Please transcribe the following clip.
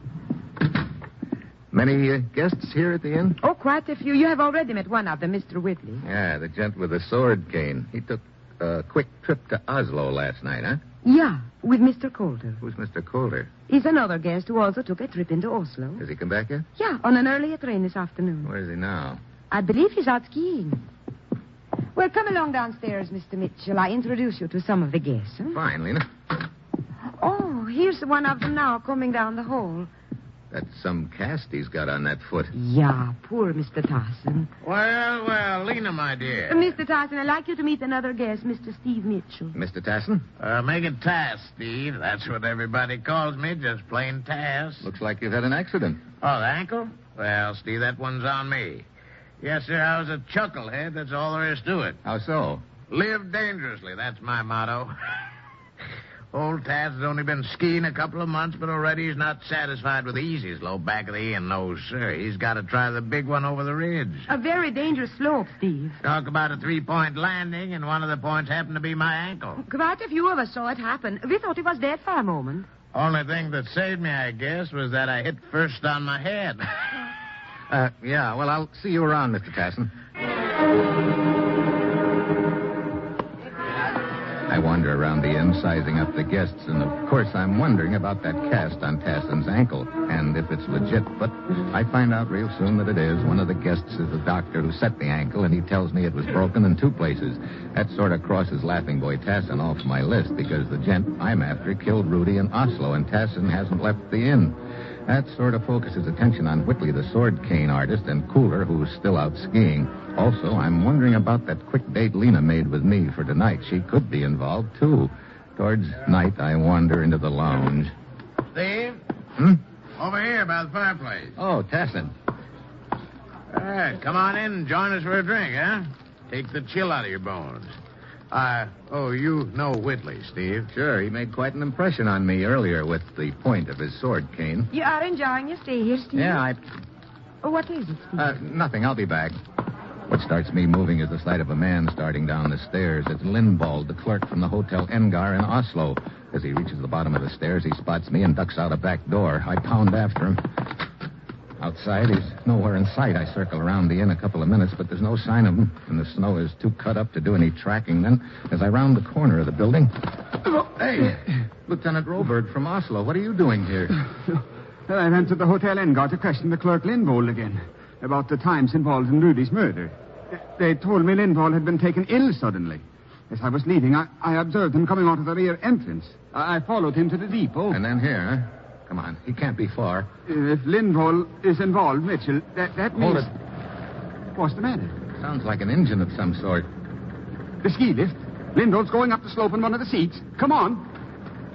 Many uh, guests here at the inn? Oh, quite a few. You have already met one of them, Mr. Whitley. Yeah, the gent with the sword cane. He took a quick trip to Oslo last night, huh? Yeah, with Mr. Calder. Who's Mr. Calder? He's another guest who also took a trip into Oslo. Has he come back yet? Yeah, on an earlier train this afternoon. Where is he now? I believe he's out skiing. Well, come along downstairs, Mr. Mitchell. I introduce you to some of the guests. huh? Fine, Lena. Oh, here's one of them now coming down the hall. That's some cast he's got on that foot. Yeah, poor Mr. Tasson. Well, well, Lena, my dear. Uh, Mr. Tasson, I'd like you to meet another guest, Mr. Steve Mitchell. Mr. Tasson? Uh, make it Tass, Steve. That's what everybody calls me, just plain Tass. Looks like you've had an accident. Oh, the ankle? Well, Steve, that one's on me. Yes, sir, I was a chucklehead. That's all there is to it. How so? Live dangerously. That's my motto. Old Tass has only been skiing a couple of months, but already he's not satisfied with the easy slope back of the inn. No, sir. He's got to try the big one over the ridge. A very dangerous slope, Steve. Talk about a three-point landing, and one of the points happened to be my ankle. Quite a few of us saw it happen. We thought he was dead for a moment. Only thing that saved me, I guess, was that I hit first on my head. Uh, yeah, well, I'll see you around, Mr. Tasson. I wander around the inn, sizing up the guests, and of course I'm wondering about that cast on Tasson's ankle, and if it's legit, but I find out real soon that it is. One of the guests is the doctor who set the ankle, and he tells me it was broken in two places. That sort of crosses Laughing Boy Tasson off my list, because the gent I'm after killed Rudy in Oslo, and Tasson hasn't left the inn. That sort of focuses attention on Whitley, the sword cane artist, and Calder, who's still out skiing. Also, I'm wondering about that quick date Lena made with me for tonight. She could be involved, too. Towards night, I wander into the lounge. Steve? Hmm? Over here by the fireplace. Oh, Tasson. All right, come on in and join us for a drink, huh? Take the chill out of your bones. Uh, oh, you know Whitley, Steve. Sure, he made quite an impression on me earlier with the point of his sword cane. You are enjoying your stay here, Steve? Yeah, I. Oh, what is it, Steve? Uh, nothing. I'll be back. What starts me moving is the sight of a man starting down the stairs. It's Lindvold, the clerk from the Hotel Engar in Oslo. As he reaches the bottom of the stairs, he spots me and ducks out a back door. I pound after him. Outside, he's nowhere in sight. I circle around the inn a couple of minutes, but there's no sign of him, and the snow is too cut up to do any tracking. Then, as I round the corner of the building. Oh, Hey, Lieutenant Roberg from Oslo, what are you doing here? Well, I went to the Hotel Engar to question the clerk Lindvold again about the times involved in Rudy's murder. They told me Lindvold had been taken ill suddenly. As I was leaving, I, I observed him coming out of the rear entrance. I, I followed him to the depot. And then here, huh? Come on, he can't be far. If Lindvold is involved, Mitchell, that, that Hold means... it. What's the matter? Sounds like an engine of some sort. The ski lift. Lindvold's going up the slope in one of the seats. Come on.